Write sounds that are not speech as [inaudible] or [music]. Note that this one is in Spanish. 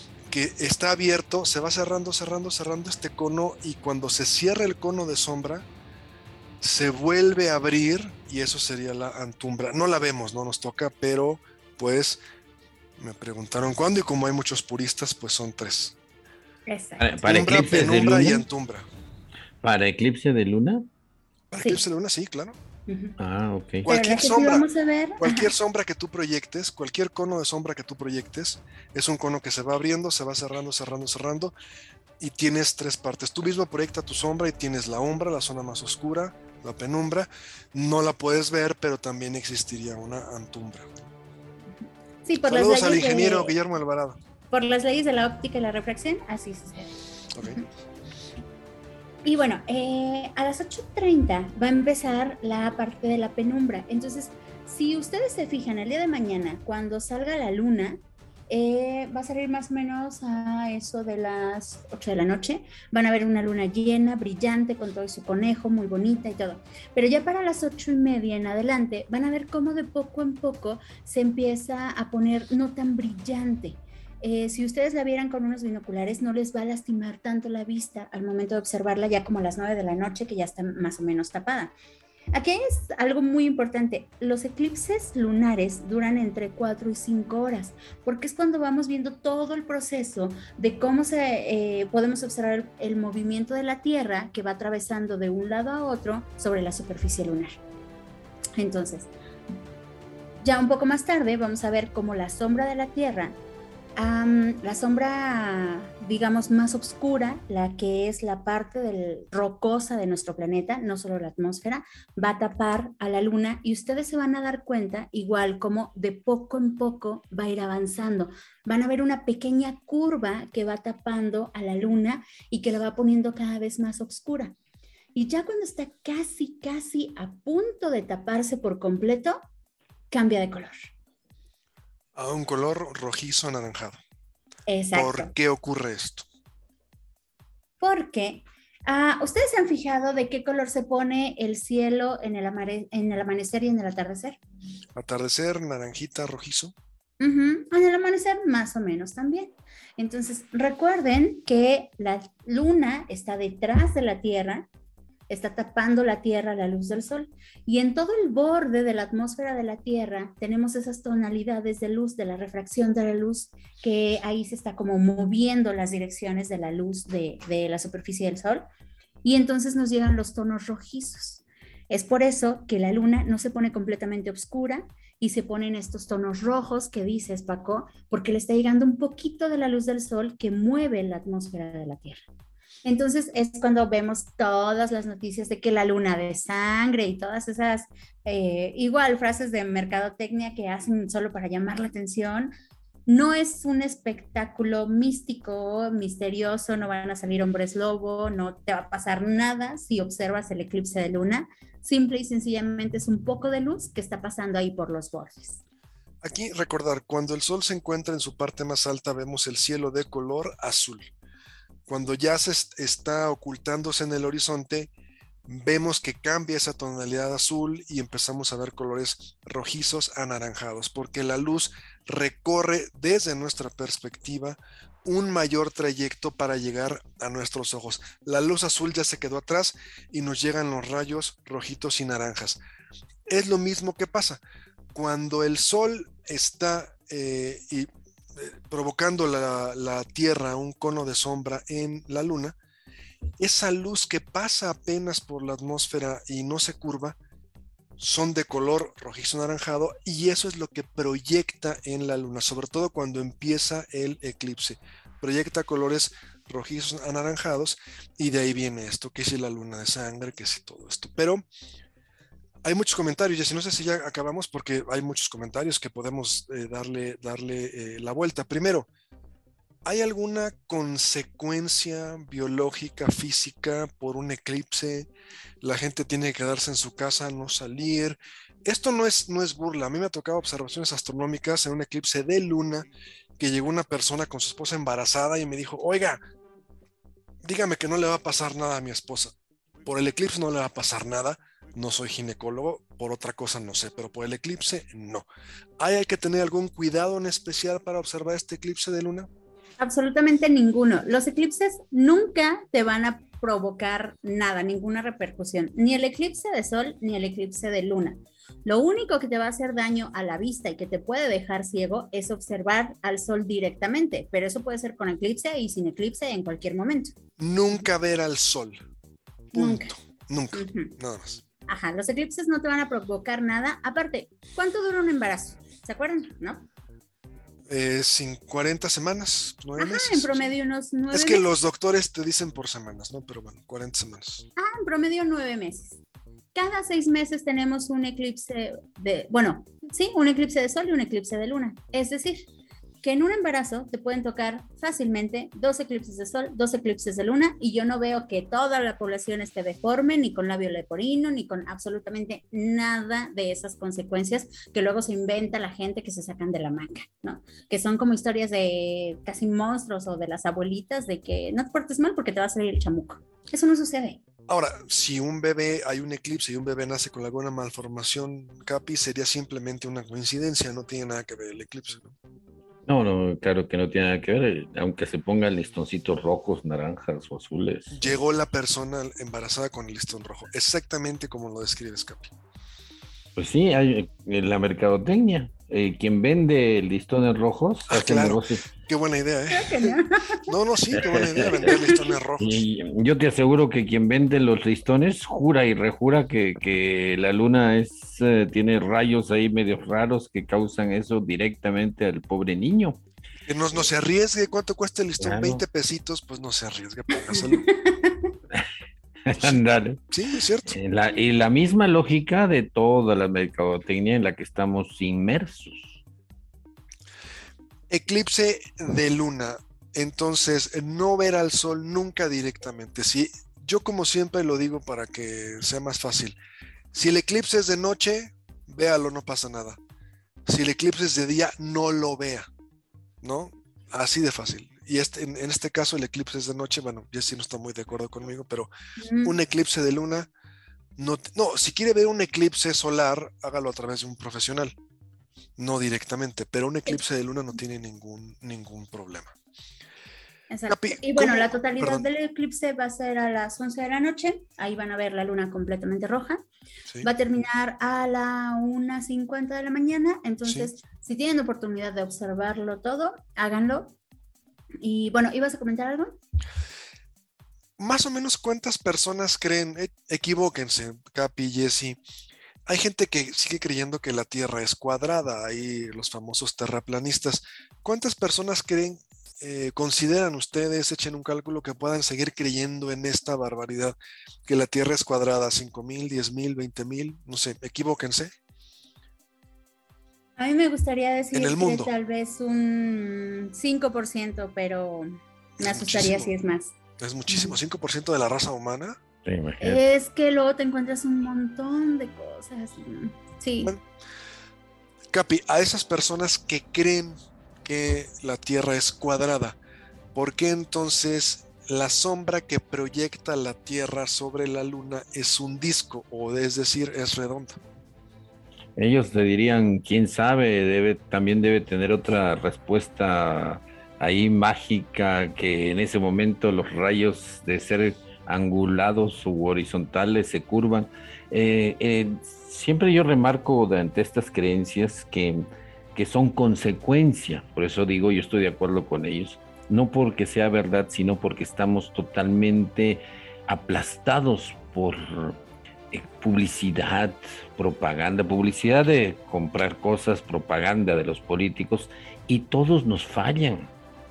que está abierto, se va cerrando, cerrando, cerrando este cono y cuando se cierra el cono de sombra, se vuelve a abrir y eso sería la antumbra. No la vemos, no nos toca, pero pues me preguntaron cuándo y como hay muchos puristas, pues son tres. Exacto. Para, eclipse de luna? y antumbra. ¿Para eclipse de luna? Para eclipse de luna, sí, claro. Ah, ok. Cualquier sombra, cualquier sombra que tú proyectes, cualquier cono de sombra que tú proyectes, es un cono que se va abriendo, se va cerrando, cerrando, cerrando, y tienes tres partes. Tú mismo proyecta tu sombra y tienes la umbra, la zona más oscura, la penumbra. No la puedes ver, pero también existiría una antumbra. Sí, por Saludos al ingeniero Guillermo Alvarado. Por las leyes de la óptica y la refracción, así okay. Y bueno, eh, a las 8.30 va a empezar la parte de la penumbra. Entonces, si ustedes se fijan el día de mañana, cuando salga la luna, eh, va a salir más o menos a eso de las 8 de la noche. Van a ver una luna llena, brillante, con todo su conejo, muy bonita y todo. Pero ya para las 8 y media en adelante, van a ver cómo de poco en poco se empieza a poner no tan brillante. Eh, si ustedes la vieran con unos binoculares, no les va a lastimar tanto la vista al momento de observarla ya como a las 9 de la noche, que ya está más o menos tapada. Aquí es algo muy importante. Los eclipses lunares duran entre 4 y 5 horas, porque es cuando vamos viendo todo el proceso de cómo se, eh, podemos observar el, movimiento de la Tierra que va atravesando de un lado a otro sobre la superficie lunar. Entonces, ya un poco más tarde vamos a ver cómo la sombra de la Tierra la sombra, digamos, más oscura, la que es la parte del rocosa de nuestro planeta, no solo la atmósfera, va a tapar a la luna y ustedes se van a dar cuenta, igual como de poco en poco va a ir avanzando. Van a ver una pequeña curva que va tapando a la luna y que la va poniendo cada vez más oscura. Y ya cuando está casi, casi a punto de taparse por completo, cambia de color a un color rojizo anaranjado. Exacto. ¿Por qué ocurre esto? Porque ah, ustedes se han fijado de qué color se pone el cielo en el, en el amanecer y en el atardecer. Atardecer, naranjita, rojizo. En el amanecer más o menos también. Entonces, recuerden que la luna está detrás de la Tierra está tapando la Tierra la luz del Sol. Y en todo el borde de la atmósfera de la Tierra tenemos esas tonalidades de luz, de la refracción de la luz, que ahí se está como moviendo las direcciones de la luz de, la superficie del Sol. Y entonces nos llegan los tonos rojizos. Es por eso que la luna no se pone completamente oscura y se ponen estos tonos rojos que dices, Paco, porque le está llegando un poquito de la luz del sol que mueve la atmósfera de la Tierra. Entonces es cuando vemos todas las noticias de que la luna de sangre y todas esas, eh, igual frases de mercadotecnia que hacen solo para llamar la atención. No es un espectáculo místico, misterioso, no van a salir hombres lobo, no te va a pasar nada si observas el eclipse de luna. Simple y sencillamente es un poco de luz que está pasando ahí por los bordes. Aquí recordar, cuando el sol se encuentra en su parte más alta vemos el cielo de color azul. Cuando ya se está ocultándose en el horizonte, vemos que cambia esa tonalidad azul y empezamos a ver colores rojizos anaranjados, porque la luz recorre desde nuestra perspectiva un mayor trayecto para llegar a nuestros ojos. La luz azul ya se quedó atrás y nos llegan los rayos rojitos y naranjas. Es lo mismo que pasa cuando el sol está eh, y provocando la, Tierra un cono de sombra en la Luna, esa luz que pasa apenas por la atmósfera y no se curva, son de color rojizo anaranjado y eso es lo que proyecta en la luna, sobre todo cuando empieza el eclipse. Proyecta colores rojizos anaranjados y de ahí viene esto, que es la luna de sangre, que es todo esto. Pero hay muchos comentarios, y no sé si ya acabamos porque hay muchos comentarios que podemos eh, darle, darle eh, la vuelta. Primero, ¿hay alguna consecuencia biológica, física por un eclipse? La gente tiene que quedarse en su casa, no salir. Esto no es, no es burla. A mí me ha tocado observaciones astronómicas en un eclipse de luna que llegó una persona con su esposa embarazada y me dijo, oiga, dígame que no le va a pasar nada a mi esposa. Por el eclipse no le va a pasar nada no soy ginecólogo, por otra cosa no sé, pero por el eclipse no. ¿Hay, que tener algún cuidado en especial para observar este eclipse de luna? Absolutamente ninguno. Los eclipses nunca te van a provocar nada, ninguna repercusión, ni el eclipse de sol ni el eclipse de luna. Lo único que te va a hacer daño a la vista y que te puede dejar ciego es observar al sol directamente, pero eso puede ser con eclipse y sin eclipse en cualquier momento. Nunca ver al sol. Punto. Nunca. Nada más. Ajá, los eclipses no te van a provocar nada. Aparte, ¿cuánto dura un embarazo? ¿Se acuerdan? ¿No? Eh, sin 40 semanas, nueve meses. En promedio unos nueve Es que los doctores te dicen por semanas, ¿no? Pero bueno, 40 semanas. Ah, en promedio nueve meses. Cada seis meses tenemos un eclipse de, bueno, sí, un eclipse de sol y un eclipse de luna. Es decir, que en un embarazo te pueden tocar fácilmente dos eclipses de sol, dos eclipses de luna, y yo no veo que toda la población esté deforme, ni con labio leporino, ni con absolutamente nada de esas consecuencias que luego se inventa la gente que se sacan de la manga, ¿no? Que son como historias de casi monstruos o de las abuelitas de que no te portes mal porque te va a salir el chamuco. Eso no sucede. Ahora, si un bebé, hay un eclipse y un bebé nace con alguna malformación, Capi, sería simplemente una coincidencia, no tiene nada que ver el eclipse, ¿no? No, no, claro que no tiene nada que ver, eh, aunque se pongan listoncitos rojos, naranjas o azules. Llegó la persona embarazada con el listón rojo, exactamente como lo describes, Capi. Pues sí, hay en la mercadotecnia. Eh, quien vende listones rojos ah, hace claro. Qué buena idea, ¿eh? No. no, sí, qué buena idea vender [laughs] listones rojos. Y yo te aseguro que quien vende los listones jura y rejura que, que la luna es eh, tiene rayos ahí medio raros que causan eso directamente al pobre niño. Que no, no se arriesgue, ¿cuánto cuesta el listón? 20 pesitos, pues no se arriesgue, póngaselo. [laughs] [laughs] Andale. Sí, es cierto. Eh, y la misma lógica de toda la mercadotecnia en la que estamos inmersos. Eclipse de luna. Entonces, no ver al sol nunca directamente. Si, yo como siempre lo digo para que sea más fácil. Si el eclipse es de noche, véalo, no pasa nada. Si el eclipse es de día, no lo vea. ¿No? Así de fácil y este, en, este caso el eclipse es de noche, bueno, Jessy no está muy de acuerdo conmigo, pero un eclipse de luna, no, no, si quiere ver un eclipse solar, hágalo a través de un profesional, no directamente, pero un eclipse de luna no tiene ningún, ningún problema. Exacto. y bueno, la totalidad del eclipse va a ser a las 11 de la noche, ahí van a ver la luna completamente roja. Va a terminar a la 1.50 de la mañana, entonces si tienen oportunidad de observarlo todo, háganlo. Y bueno, ¿ibas a comentar algo? Más o menos cuántas personas creen, e, equivóquense, Capi, Jesse. Hay gente que sigue creyendo que la Tierra es cuadrada, hay los famosos terraplanistas. ¿Cuántas personas creen, eh, consideran ustedes, echen un cálculo, que puedan seguir creyendo en esta barbaridad, que la Tierra es cuadrada? ¿5 mil, 10 mil, 20 mil? No sé, equivóquense. A mí me gustaría decir que tal vez un 5%, pero me asustaría si es más. Es muchísimo, 5% de la raza humana. es que luego te encuentras un montón de cosas. Sí. Capi, a esas personas que creen que la Tierra es cuadrada, ¿por qué entonces la sombra que proyecta la Tierra sobre la Luna es un disco, o es decir, es redonda? Ellos te dirían, quién sabe, también debe tener otra respuesta ahí mágica que en ese momento los rayos de ser angulados u horizontales se curvan. Eh, eh, siempre yo remarco ante estas creencias que, que son consecuencia, por eso digo, yo estoy de acuerdo con ellos, no porque sea verdad, sino porque estamos totalmente aplastados por, publicidad, propaganda, publicidad de comprar cosas, propaganda de los políticos, y todos nos fallan.